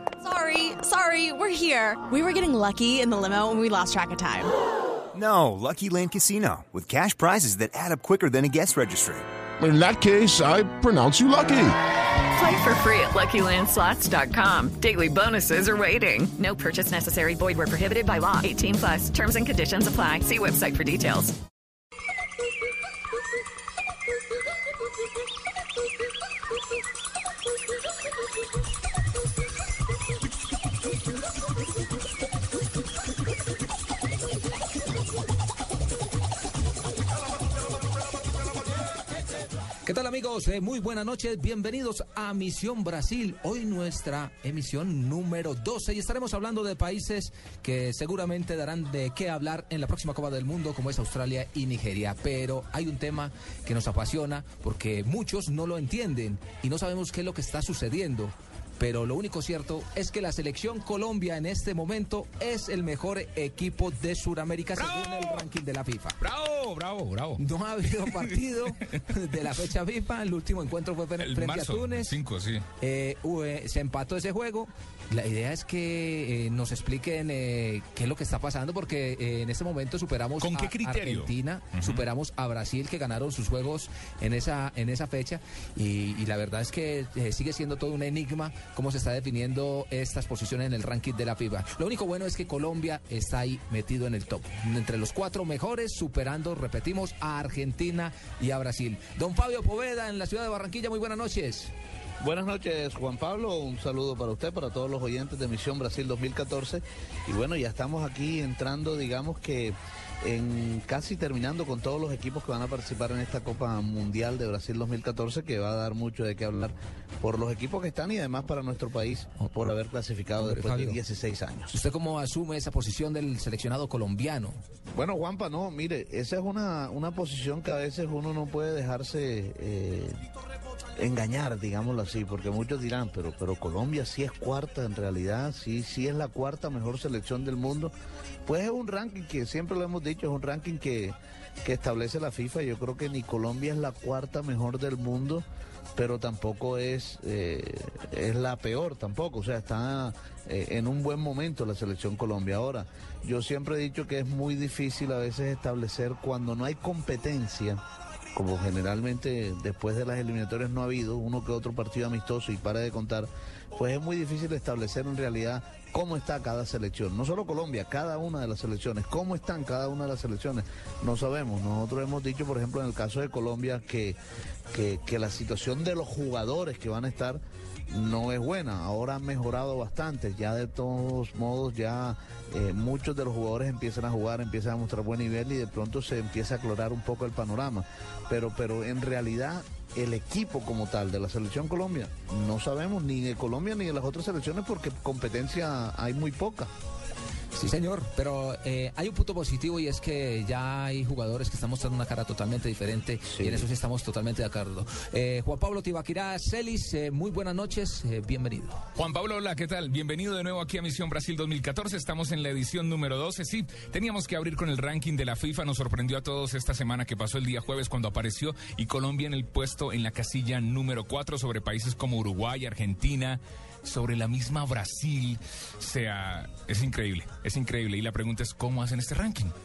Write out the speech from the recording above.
Sorry, sorry, we're here. We were getting lucky in the limo and we lost track of time. No, Lucky Land Casino, with cash prizes that add up quicker than a guest registry. In that case, I pronounce you lucky. Play for free at LuckyLandSlots.com. Daily bonuses are waiting. No purchase necessary. Void where prohibited by law. 18 plus. Terms and conditions apply. See website for details. ¿Qué tal amigos? Eh, muy buenas noches, bienvenidos a Misión Brasil. Hoy nuestra emisión número 12 y estaremos hablando de países que seguramente darán de qué hablar en la próxima Copa del Mundo como es Australia y Nigeria. Pero hay un tema que nos apasiona porque muchos no lo entienden y no sabemos qué es lo que está sucediendo pero lo único cierto es que la selección Colombia en este momento es el mejor equipo de Sudamérica según el ranking de la FIFA. Bravo, bravo, bravo. No ha habido partido de la fecha FIFA, el último encuentro fue El frente marzo, a Túnez. 5, sí. Eh, UE, se empató ese juego. La idea es que eh, nos expliquen eh, qué es lo que está pasando, porque eh, en este momento superamos ¿Con qué a criterio? Argentina, superamos a Brasil, que ganaron sus juegos en esa, en esa fecha, y, y la verdad es que sigue siendo todo un enigma cómo se está definiendo estas posiciones en el ranking de la FIFA. Lo único bueno es que Colombia está ahí metido en el top, entre los cuatro mejores, superando, repetimos, a Argentina y a Brasil. Don Fabio Poveda en la ciudad de Barranquilla, muy buenas noches. Buenas noches, Juan Pablo. Un saludo para usted, para todos los oyentes de Misión Brasil 2014. Y bueno, ya estamos aquí entrando, digamos que en casi terminando con todos los equipos que van a participar en esta Copa Mundial de Brasil 2014, que va a dar mucho de qué hablar por los equipos que están y además para nuestro país por haber clasificado Hombre, después de Fabio. 16 años. ¿Usted cómo asume esa posición del seleccionado colombiano? Bueno, Juanpa, no, mire, esa es una, una posición que a veces uno no puede dejarse eh, engañar, digámoslo así, porque muchos dirán, pero, pero Colombia sí es cuarta en realidad, sí, sí es la cuarta mejor selección del mundo. Pues es un ranking que siempre lo hemos dicho, es un ranking que, que establece la FIFA. Yo creo que ni Colombia es la cuarta mejor del mundo, pero tampoco es, eh, es la peor tampoco. O sea, está eh, en un buen momento la selección Colombia. Ahora, yo siempre he dicho que es muy difícil a veces establecer cuando no hay competencia como generalmente después de las eliminatorias no ha habido uno que otro partido amistoso y para de contar, pues es muy difícil establecer en realidad cómo está cada selección. No solo Colombia, cada una de las selecciones. ¿Cómo están cada una de las selecciones? No sabemos. Nosotros hemos dicho, por ejemplo, en el caso de Colombia, que, que, que la situación de los jugadores que van a estar no es buena. Ahora han mejorado bastante. Ya de todos modos, ya eh, muchos de los jugadores empiezan a jugar, empiezan a mostrar buen nivel y de pronto se empieza a aclarar un poco el panorama. Pero, pero en realidad el equipo como tal de la selección Colombia no sabemos ni de Colombia ni de las otras selecciones porque competencia hay muy poca. Sí, señor, pero eh, hay un punto positivo y es que ya hay jugadores que están mostrando una cara totalmente diferente y en eso sí estamos totalmente de acuerdo. Eh, Juan Pablo Tibaquirá Celis, eh, muy buenas noches, eh, bienvenido. Juan Pablo, hola, ¿qué tal? Bienvenido de nuevo aquí a Misión Brasil 2014. Estamos en la edición número 12. Sí, teníamos que abrir con el ranking de la FIFA. Nos sorprendió a todos esta semana que pasó el día jueves cuando apareció y Colombia en el puesto en la casilla número 4 sobre países como Uruguay, Argentina, sobre la misma Brasil. O sea, es increíble, es increíble. Y la pregunta es, ¿cómo hacen este ranking?